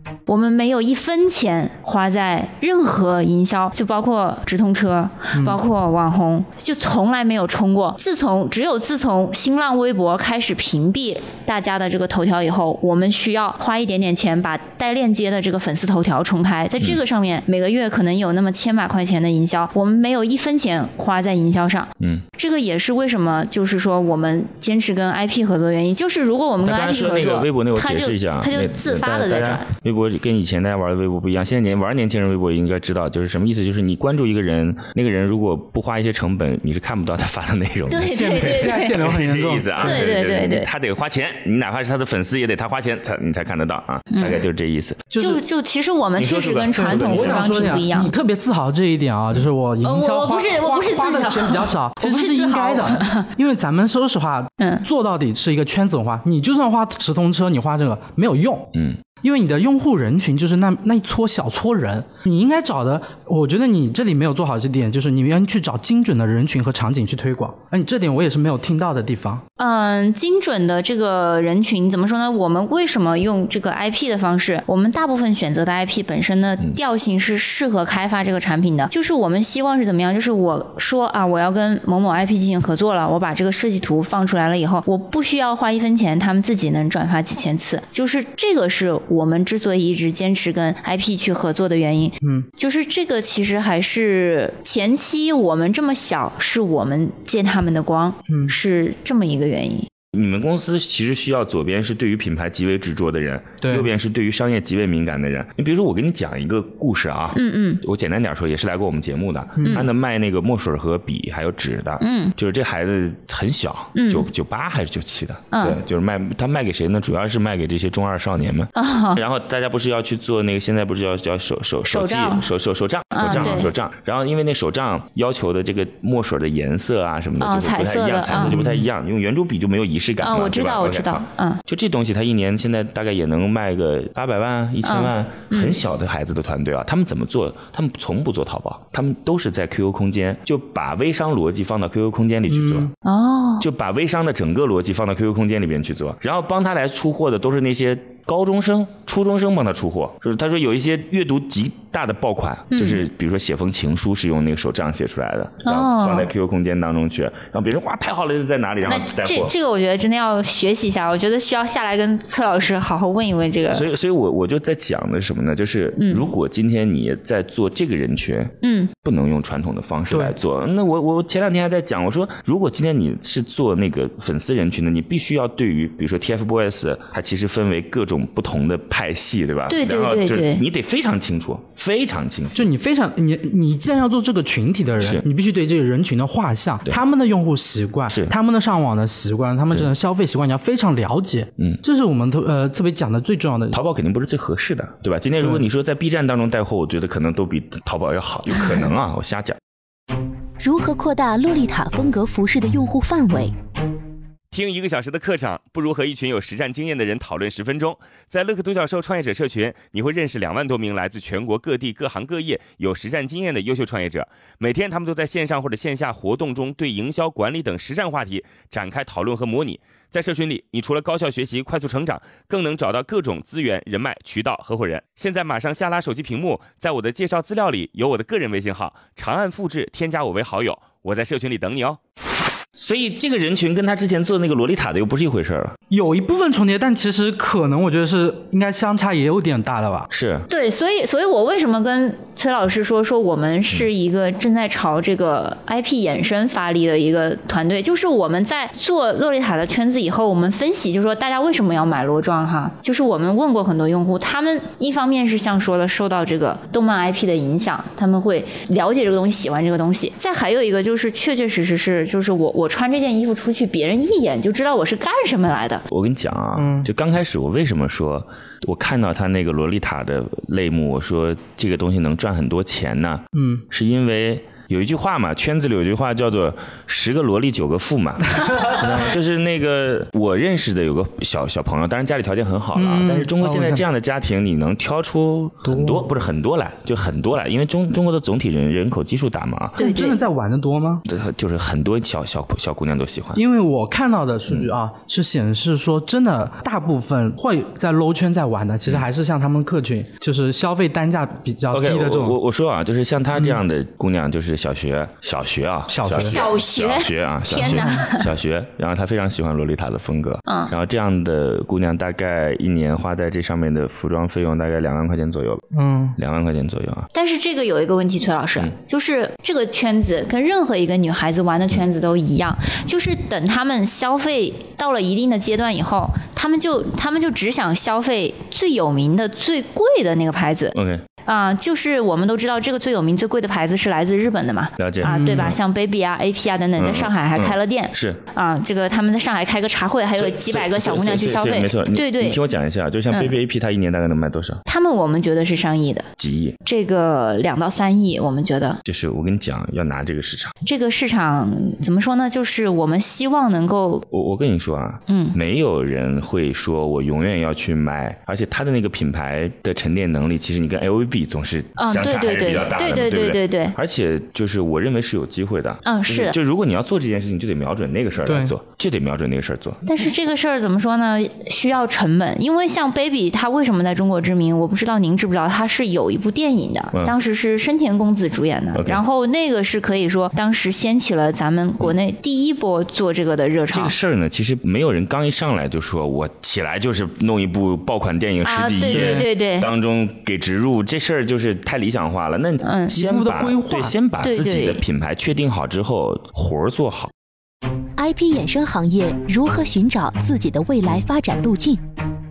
我们没有一分钱花在任何营销，就包括直通车，嗯包括网红，就从来没有冲过。自从只有自从新浪微博开始屏蔽大家的这个头条以后，我们需要花一点点钱把带链接的这个粉丝头条重开，在这个上面每个月可能有那么千把块钱的营销，我们没有一分钱花在营销上。嗯，这个也是为什么就是说我们坚持跟 IP 合作的原因，就是如果我们跟那刚才 IP 说合作，那个微博那，我他解就释一下啊，他就那自发的大在大转家。微博跟以前大家玩的微博不一样，现在年玩年轻人微博应该知道，就是什么意思？就是你关注一个人，那个人如果不花一些成本，哎你是看不到他发的内容的。对对对对，现在限流很 严是这重意思，啊，对就是对对对他得花钱，你哪怕是他的粉丝也得他花钱，他你才看得到啊，嗯大概就是这意思。就就是。就其实我们你说确是实吧跟传统服我想装说挺这不一样你。特别自豪这一点啊，就是我营销呃我花我不是花我不是自花的豪钱比较 少，其我不实是是应自豪该的， 因为咱们说实话，嗯做到底是一个圈子文化，你就算花直通车，你花这个没有用，嗯，因为你的用户人群就是那那一撮小撮人，你应该找的，我觉得你这里没有做好这点，就是你应该去找精准的人群和场景去推广。哎，你这点我也是没有听到的地方。嗯，精准的这个人群怎么说呢？我们为什么用这个 IP 的方式？我们大部分选择的 IP 本身的嗯调性是适合开发这个产品的，就是我们希望是怎么样？就是我说啊，我要跟某某 IP 进行合作了，我把这个设计图放出来了以后，我不需要花一分钱，他们自己能转发几千次。就是这个是我们之所以一直坚持跟 IP 去合作的原因。就是这个，其实还是前期我们这么小，是我们借他们的光，嗯，是这么一个原因。你们公司其实需要左边是对于品牌极为执着的人，对右边是对于商业极为敏感的人。你比如说，我给你讲一个故事啊，嗯嗯，我简单点说，也是来过我们节目的，嗯他能卖那个墨水和笔还有纸的，嗯，就是这孩子很小，九九八还是九七的，嗯对，就是卖他卖给谁呢？主要是卖给这些中二少 年们。然后大家不是要去做那个，现在不是要叫手手手啊手记账手手手账嗯手账对手账，然后因为那手账要求的这个墨水的颜色啊什么的哦就不彩太色一样，的彩色就不太一样，用圆珠笔就没有仪式感啊，嘛我知对吧道，我知 OK，道好，嗯，就这东西，它一年现在大概也能卖个八百万、一千嗯万，很小的孩子的团队啊，他们怎么做？他们从不做淘宝，他们都是在 QQ 空间，就把微商逻辑放到 QQ 空间里去做，哦，就把微商的整个逻辑放到 QQ 空间里边去做，然后帮他来出货的都是那些高中生、初中生帮他出货。就是他说有一些阅读极大的爆款，嗯就是比如说写封情书是用那个手账写出来的，哦然后放在 QQ 空间当中去，然后别人说哇太好了，这是在哪里？然后那带这货。这个我觉得真的要学习一下，我觉得需要下来跟崔老师好好问一问这个。所以，所以我我就在讲的是什么呢？就是如果今天你在做这个人群，嗯，不能用传统的方式对来做。那我我前两天还在讲，我说如果今天你是做那个粉丝人群的，你必须要对于比如说 TFBOYS，它其实分为各种不同的派系，对吧？对对然后对就是对你得非常清楚，非常清晰。就你非常你你既然要做这个群体的是人，你必须对这个人群的画像、他们的用户习惯、是他们的上网的习惯、他们这种消费习惯，你要非常了解。嗯，这是我们特呃特别讲的最重要的。淘宝肯定不是最合适的，对吧？今天如果对你说在 B 站当中带货，我觉得可能都比淘宝要好，有可能 啊，我瞎讲。如何扩大洛丽塔风格服饰的用户范围？听一个小时的课程，不如和一群有实战经验的人讨论十分钟。在乐客独角兽创业者社群，你会认识两万多名来自全国各地各行各业有实战经验的优秀创业者。每天，他们都在线上或者线下活动中对营销、管理等实战话题展开讨论和模拟。在社群里，你除了高效学习、快速成长，更能找到各种资源、人脉、渠道、合伙人。现在马上下拉手机屏幕，在我的介绍资料里有我的个人微信号，长按复制，添加我为好友。我在社群里等你哦。所以这个人群跟他之前做那个洛丽塔的又不是一回事儿了，有一部分重叠，但其实可能我觉得是应该相差也有点大的吧。是。对，所以，所以我为什么跟崔老师说，说我们是一个正在朝这个 IP 衍生发力的一个团队，就是我们在做洛丽塔的圈子以后，我们分析，就是说大家为什么要买罗庄哈，就是我们问过很多用户，他们一方面是像说的受到这个动漫 IP 的影响，他们会了解这个东西，喜欢这个东西。再还有一个就是，确确实实是，就是我我穿这件衣服出去，别人一眼就知道我是干什么来的。我跟你讲啊，就刚开始我为什么说，我看到他那个洛丽塔的类目，我说这个东西能赚很多钱呢？嗯，是因为。有一句话嘛，圈子里有句话叫做“十个萝莉九个富” 嘛，嗯就是那个我认识的有个小小朋友，当然家里条件很好了啊，但是中国现在这样的家庭，你能挑出很多，不是很多来，就很多来，因为中中国的总体人人口基数大嘛啊，对真的在玩的多吗？呃就是很多小小小姑娘都喜欢。因为我看到的数据嗯啊，是显示说，真的大部分会在 low 圈在玩的，其实还是像他们客群，就是消费单价比较低嗯 OK，的这我我种。我嗯说啊，就是像她这样的姑娘，就是小学小学啊，小学小学学小学啊，小天学哪小学，然后她非常喜欢洛丽塔的风格，嗯然后这样的姑娘大概一年花在这上面的服装费用大概两万块钱左右，嗯，两万块钱左右啊，但是这个有一个问题，崔老师，嗯就是这个圈子跟任何一个女孩子玩的圈子都一样，就是等她们消费到了一定的阶段以后，她们就她们就只想消费最有名的、最贵的那个牌子 OK，啊、就是我们都知道这个最有名、最贵的牌子是来自日本的嘛，了解啊，对吧？像 Baby 啊、AP 啊等嗯等，在上海还开了店。是。啊，这个他们在上海开个茶会，还有所以几百个小姑娘去消所以所费以没错，，你对你对听，我讲一下，就像嗯 Baby AP，她一年大概能卖多少？他们我们觉得是上亿的，几亿？这个两到三亿，我们觉得就是我跟你讲，要拿这个市场。这个市场怎么说呢？就是我们希望能够，我我跟你说啊，嗯，没有人会说我永远要去买，而且它的那个品牌的沉淀能力，其实你跟 LVB 总是嗯，相对差还对是比对较大，的嘛，对对不对对对，而且就是我认为是有机会的，嗯就是的就如果你要做这件事情，就得瞄准那个事儿来对做，就得瞄准那个事儿做。但是这个事儿怎么说呢？需要成本，因为像 Baby 他为什么在中国知名，我不知道您知不知道，他是有一部电影的，嗯当时是深田恭子主演的 OK 然后那个是可以说当时掀起了咱们国内第一波做这个的热这潮个。事儿呢，其实没有人刚一上来就说我起来就是弄一部爆款电影啊，十几对亿。对对对，当中给植入这事儿就是太理想化了，那嗯你先一步的把、规划对，先把对自己的对品牌确定好之后，活儿做好。 IP 衍生行业如何寻找自己的未来发展路径？